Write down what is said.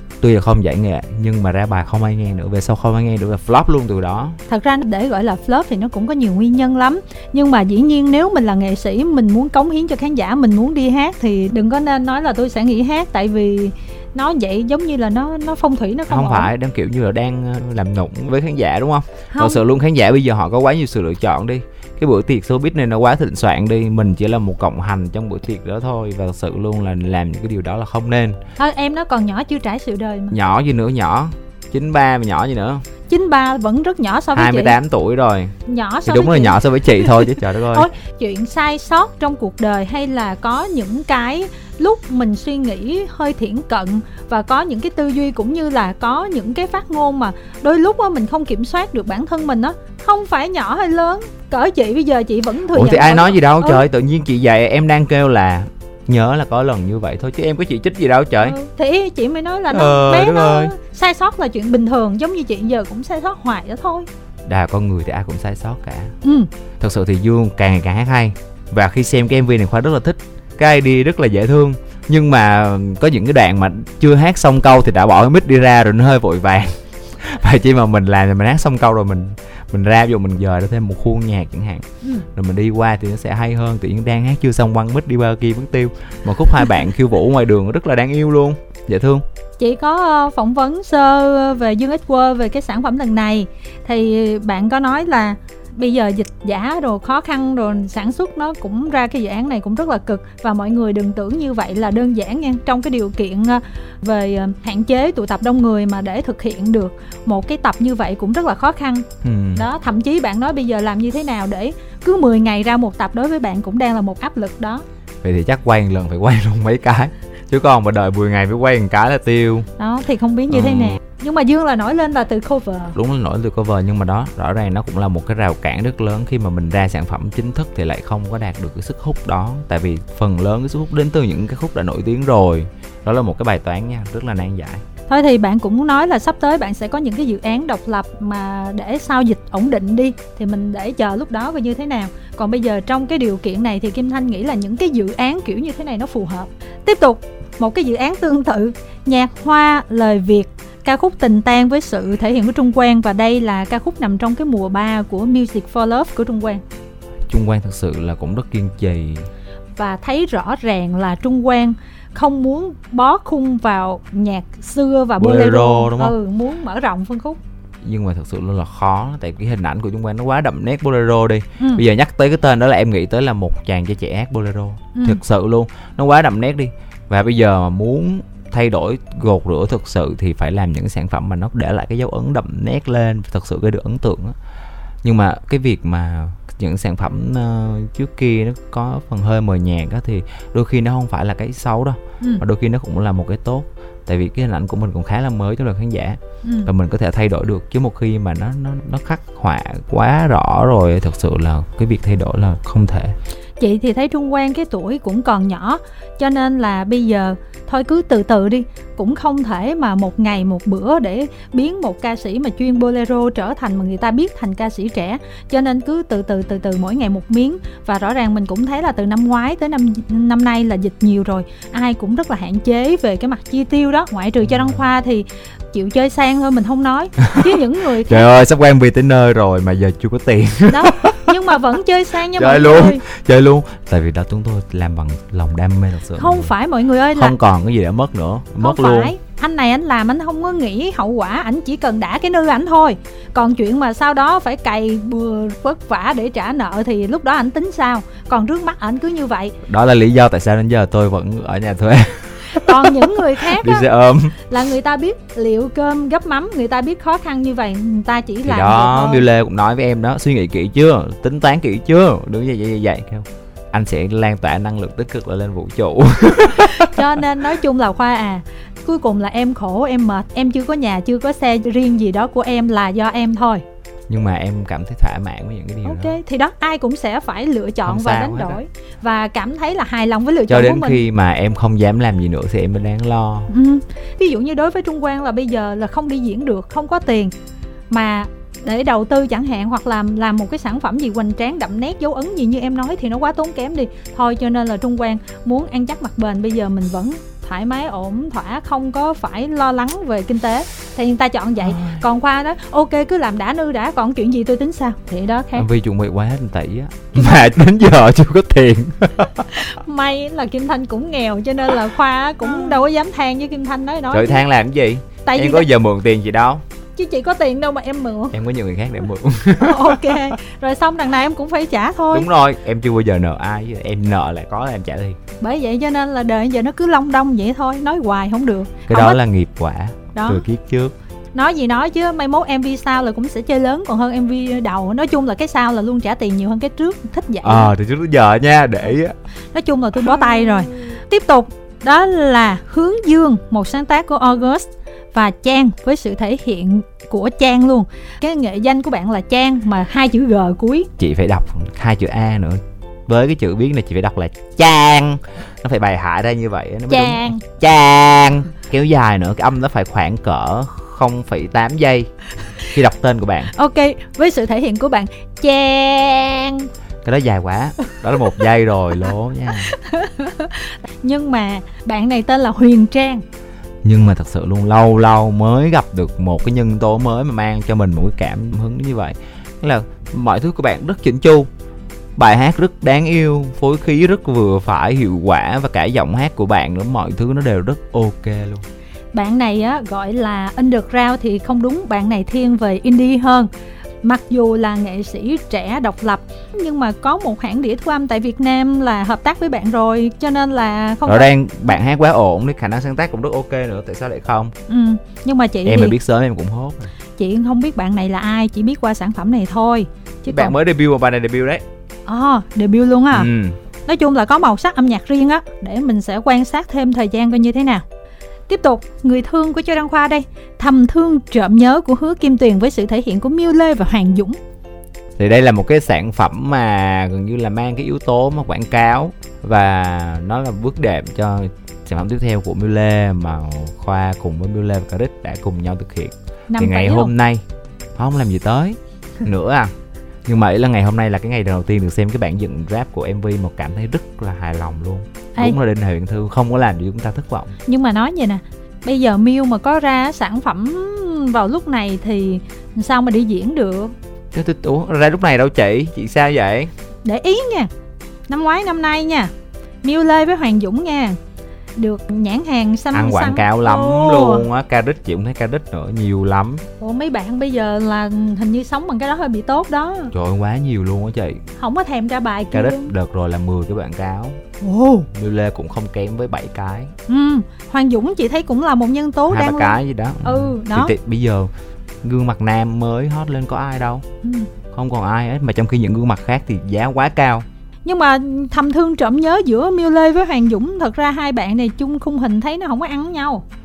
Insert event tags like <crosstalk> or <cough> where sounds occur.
Tuy là không giải nghệ nhưng mà ra bài không ai nghe nữa. Về sau không ai nghe được là flop luôn từ đó. Thật ra để gọi là flop thì nó cũng có nhiều nguyên nhân lắm. Nhưng mà dĩ nhiên nếu mình là nghệ sĩ mình muốn cống hiến cho khán giả mình muốn đi hát thì đừng có nên nói là tôi sẽ nghỉ hát. Tại vì nó vậy giống như là nó nó phong thủy nó không không ổn. phải đang kiểu như là đang ờ, làm nụng với khán giả đúng không, không. thật sự luôn khán giả bây giờ họ có quá nhiều sự lựa chọn đi. Cái bữa tiệc showbiz này nó quá thịnh soạn đi. Mình chỉ là một cộng hành trong bữa tiệc đó thôi. Và thật sự luôn là làm những cái điều đó là không nên. Thôi em nó còn nhỏ chưa trải sự đời mà. Nhỏ gì nữa nhỏ chín ba mà nhỏ gì nữa chín ba vẫn rất nhỏ so với 28 chị. tuổi rồi nhỏ so thì đúng với là chị. nhỏ so với chị thôi chứ trời đất <laughs> ơi thôi chuyện sai sót trong cuộc đời hay là có những cái lúc mình suy nghĩ hơi thiển cận và có những cái tư duy cũng như là có những cái phát ngôn mà đôi lúc á mình không kiểm soát được bản thân mình á không phải nhỏ hay lớn cỡ chị bây giờ chị vẫn thừa Ủa nhận thì ai nói gì đâu ừ. trời tự nhiên chị dạy em đang kêu là nhớ là có lần như vậy thôi chứ em có chỉ trích gì đâu trời. Ừ, thì chị mới nói là nó ờ, bé nó ơi. sai sót là chuyện bình thường giống như chị giờ cũng sai sót hoài đó thôi. Đà con người thì ai cũng sai sót cả. Ừ. thật sự thì dương càng ngày càng hát hay. Và khi xem cái mv này khoa rất là thích. Cái ID rất là dễ thương. Nhưng mà có những cái đoạn mà chưa hát xong câu thì đã bỏ cái mic đi ra rồi nó hơi vội vàng. <laughs> Và chỉ mà mình làm thì mình hát xong câu rồi mình mình ra vô mình dời ra thêm một khuôn nhạc chẳng hạn. Ừ. rồi mình đi qua thì nó sẽ hay hơn tự nhiên đang hát chưa xong quăng mic đi qua kia mất tiêu. Một khúc hai bạn khiêu vũ ngoài đường rất là đáng yêu luôn. Dễ thương. Chị có ờ, phỏng vấn sơ về Dương Ích về cái sản phẩm lần này. Thì bạn có nói là bây giờ dịch giả rồi khó khăn rồi sản xuất nó cũng ra cái dự án này cũng rất là cực. Và mọi người đừng tưởng như vậy là đơn giản nha. Trong cái điều kiện ờ, về ờ, hạn chế tụ tập đông người mà để thực hiện được một cái tập như vậy cũng rất là khó khăn. Ừ. đó thậm chí bạn nói bây giờ làm như thế nào để cứ 10 ngày ra một tập đối với bạn cũng đang là một áp lực đó. Vậy thì chắc quay lần phải quay luôn mấy cái chứ còn mà đợi 10 ngày mới quay một cái là tiêu. Đó thì không biết như ừ. thế nào. Nhưng mà dương là nổi lên là từ cover. Đúng là nổi từ cover nhưng mà đó rõ ràng nó cũng là một cái rào cản rất lớn khi mà mình ra sản phẩm chính thức thì lại không có đạt được cái sức hút đó. Tại vì phần lớn cái sức hút đến từ những cái khúc đã nổi tiếng rồi. Đó là một cái bài toán nha rất là nan giải. Thôi thì bạn cũng nói là sắp tới bạn sẽ có những cái dự án độc lập mà để sau dịch ổn định đi thì mình để chờ lúc đó coi như thế nào. Còn bây giờ trong cái điều kiện này thì kim thanh nghĩ là những cái dự án kiểu như thế này nó phù hợp. Tiếp tục một cái dự án tương tự nhạc hoa lời việt ca khúc tình tang với sự thể hiện của Trung Quang và đây là ca khúc nằm trong cái mùa 3 của Music for Love của Trung Quang. Trung Quang thật sự là cũng rất kiên trì và thấy rõ ràng là Trung Quang không muốn bó khung vào nhạc xưa và bolero, bolero đúng không? Ừ, muốn mở rộng phân khúc nhưng mà thật sự luôn là khó tại cái hình ảnh của Trung Quang nó quá đậm nét bolero đi ừ. bây giờ nhắc tới cái tên đó là em nghĩ tới là một chàng trai trẻ hát bolero ừ. thực sự luôn nó quá đậm nét đi và bây giờ mà muốn thay đổi gột rửa thực sự thì phải làm những sản phẩm mà nó để lại cái dấu ấn đậm nét lên thật sự gây được ấn tượng đó. nhưng mà cái việc mà những sản phẩm uh, trước kia nó có phần hơi mờ nhạt đó thì đôi khi nó không phải là cái xấu đâu ừ. mà đôi khi nó cũng là một cái tốt tại vì cái hình ảnh của mình cũng khá là mới cho lời khán giả ừ. và mình có thể thay đổi được chứ một khi mà nó nó nó khắc họa quá rõ rồi thật sự là cái việc thay đổi là không thể chị thì thấy trung quan cái tuổi cũng còn nhỏ, cho nên là bây giờ thôi cứ từ từ đi. Cũng không thể mà một ngày một bữa để biến một ca sĩ mà chuyên bolero trở thành mà người ta biết thành ca sĩ trẻ. Cho nên cứ từ từ từ từ mỗi ngày một miếng. Và rõ ràng mình cũng thấy là từ năm ngoái tới năm năm nay là dịch nhiều rồi. Ai cũng rất là hạn chế về cái mặt chi tiêu đó. Ngoại trừ cho đăng khoa thì chịu chơi sang thôi mình không nói. Chứ <laughs> những người khác... trời ơi sắp quen vì tới nơi rồi mà giờ chưa có tiền. Đó nhưng mà vẫn chơi sang nha <laughs> chơi mọi luôn người. chơi luôn. Tại vì đó chúng tôi làm bằng lòng đam mê thật sự. Không phải mọi người ơi là không còn cái gì để mất nữa mất không luôn. phải. Anh này anh làm anh không có nghĩ hậu quả anh chỉ cần đã cái nư ảnh thôi. Còn chuyện mà sau đó phải cày bừa vất vả để trả nợ thì lúc đó anh tính sao? Còn trước mắt ảnh cứ như vậy. Đó là lý do tại sao đến giờ tôi vẫn ở nhà thuê <laughs> còn những người khác đi xe ôm. là người ta biết liệu cơm gấp mắm người ta biết khó khăn như vậy người ta chỉ làm đó Miu Lê cũng nói với em đó suy nghĩ kỹ chưa? Tính toán kỹ chưa? Đừng vậy vậy vậy không anh sẽ lan tỏa năng lượng tích cực lên vũ trụ. <laughs> Cho nên nói chung là khoa à cuối cùng là em khổ em mệt em chưa có nhà chưa có xe riêng gì đó của em là do em thôi nhưng mà em cảm thấy thỏa mãn với những cái điều ok đó. thì đó ai cũng sẽ phải lựa chọn không và đánh đổi đó. và cảm thấy là hài lòng với lựa cho chọn đến của mình khi mà em không dám làm gì nữa thì em mới đáng lo ừ. ví dụ như đối với trung quan là bây giờ là không đi diễn được không có tiền mà để đầu tư chẳng hạn hoặc làm làm một cái sản phẩm gì hoành tráng đậm nét dấu ấn gì như em nói thì nó quá tốn kém đi. Thôi cho nên là trung quan muốn ăn chắc mặt bền bây giờ mình vẫn thoải mái ổn thỏa không có phải lo lắng về kinh tế. Thì người ta chọn vậy. À. còn khoa đó ok cứ làm đã nư đã còn chuyện gì tôi tính sao thì đó khác. Vì chuẩn bị quá thành tỷ á. <laughs> Mà đến giờ chưa có tiền. <laughs> May là kim thanh cũng nghèo cho nên là khoa cũng à. đâu có dám than với kim thanh nói nói trời than làm cái gì? Tại em vì có giờ mượn tiền gì đâu chứ chị có tiền đâu mà em mượn. Em có nhiều người khác để mượn. <laughs> Ok. Rồi xong đằng này em cũng phải trả thôi. Đúng rồi em chưa bao giờ nợ ai em nợ lại có là em trả tiền bởi vậy cho nên là đời giờ nó cứ long đong vậy thôi nói hoài không được. Cái không đó hết. là nghiệp quả đó. từ kiếp trước. Nói gì nói chứ mai mốt mv sau là cũng sẽ chơi lớn còn hơn mv đầu. Nói chung là cái sau là luôn trả tiền nhiều hơn cái trước thích vậy. Ờ à, từ trước tới giờ nha để nói chung là tôi bó tay rồi. Tiếp tục đó là hướng dương một sáng tác của august và Trang với sự thể hiện của Trang luôn. Cái nghệ danh của bạn là Trang mà hai chữ G cuối. Chị phải đọc hai chữ A nữa. Với cái chữ viết này chị phải đọc là Trang. Nó phải bài hạ ra như vậy nó mới Trang đúng. Trang. Kéo dài nữa cái âm nó phải khoảng cỡ 0,8 giây. Khi đọc tên của bạn. Ok với sự thể hiện của bạn Trang. Cái đó dài quá. Đó là một giây rồi lố nha. <laughs> Nhưng mà bạn này tên là Huyền Trang nhưng mà thật sự luôn, lâu lâu mới gặp được một cái nhân tố mới mà mang cho mình một cái cảm hứng như vậy. Tức là mọi thứ của bạn rất chỉnh chu, bài hát rất đáng yêu, phối khí rất vừa phải, hiệu quả và cả giọng hát của bạn nữa, mọi thứ nó đều rất ok luôn. Bạn này á, gọi là underground thì không đúng, bạn này thiên về indie hơn mặc dù là nghệ sĩ trẻ độc lập nhưng mà có một hãng đĩa thu âm tại Việt Nam là hợp tác với bạn rồi cho nên là không có... đang bạn hát quá ổn thì khả năng sáng tác cũng rất ok nữa tại sao lại không ừ nhưng mà chị em thì... mà biết sớm em cũng hốt rồi. chị không biết bạn này là ai chỉ biết qua sản phẩm này thôi chứ bạn còn... mới debut mà bài này debut đấy à, debut luôn à ừ. nói chung là có màu sắc âm nhạc riêng á để mình sẽ quan sát thêm thời gian coi như thế nào Tiếp tục, người thương của Châu Đăng Khoa đây, thầm thương trộm nhớ của Hứa Kim Tuyền với sự thể hiện của Miêu Lê và Hoàng Dũng. Thì đây là một cái sản phẩm mà gần như là mang cái yếu tố mà quảng cáo và nó là bước đệm cho sản phẩm tiếp theo của Mule mà Khoa cùng với Mule và Caric đã cùng nhau thực hiện Năm thì ngày hôm không? nay không làm gì tới <laughs> nữa à nhưng mà ý là ngày hôm nay là cái ngày đầu tiên được xem cái bản dựng rap của mv mà cảm thấy rất là hài lòng luôn Ê. đúng là đinh huyền thư không có làm cho chúng ta thất vọng. Nhưng mà nói vậy nè bây giờ Miu mà có ra sản phẩm vào lúc này thì sao mà đi diễn được? Chứ tôi ủa ra lúc này đâu chị? Chị sao vậy? Để ý nha năm ngoái năm nay nha Miu Lê với Hoàng Dũng nha được nhãn hàng xanh ăn quảng cáo lắm luôn á ca đích chị cũng thấy ca đích nữa nhiều lắm. Ủa mấy bạn bây giờ là hình như sống bằng cái đó hơi bị tốt đó. Trời ơi quá nhiều luôn á chị. Không có thèm ra bài ca đích đợt rồi là 10 cái quảng cáo. Ồ. Oh. lê cũng không kém với 7 cái. Ừ hoàng dũng chị thấy cũng là một nhân tố hai đang ba cái gì đó. Ừ đó. thì, thì, bây giờ gương mặt nam mới hot lên có ai đâu. Ừ. không còn ai hết mà trong khi những gương mặt khác thì giá quá cao nhưng mà thầm thương trộm nhớ giữa Miêu Lê với Hoàng Dũng thật ra hai bạn này chung khung hình thấy nó không có ăn nhau.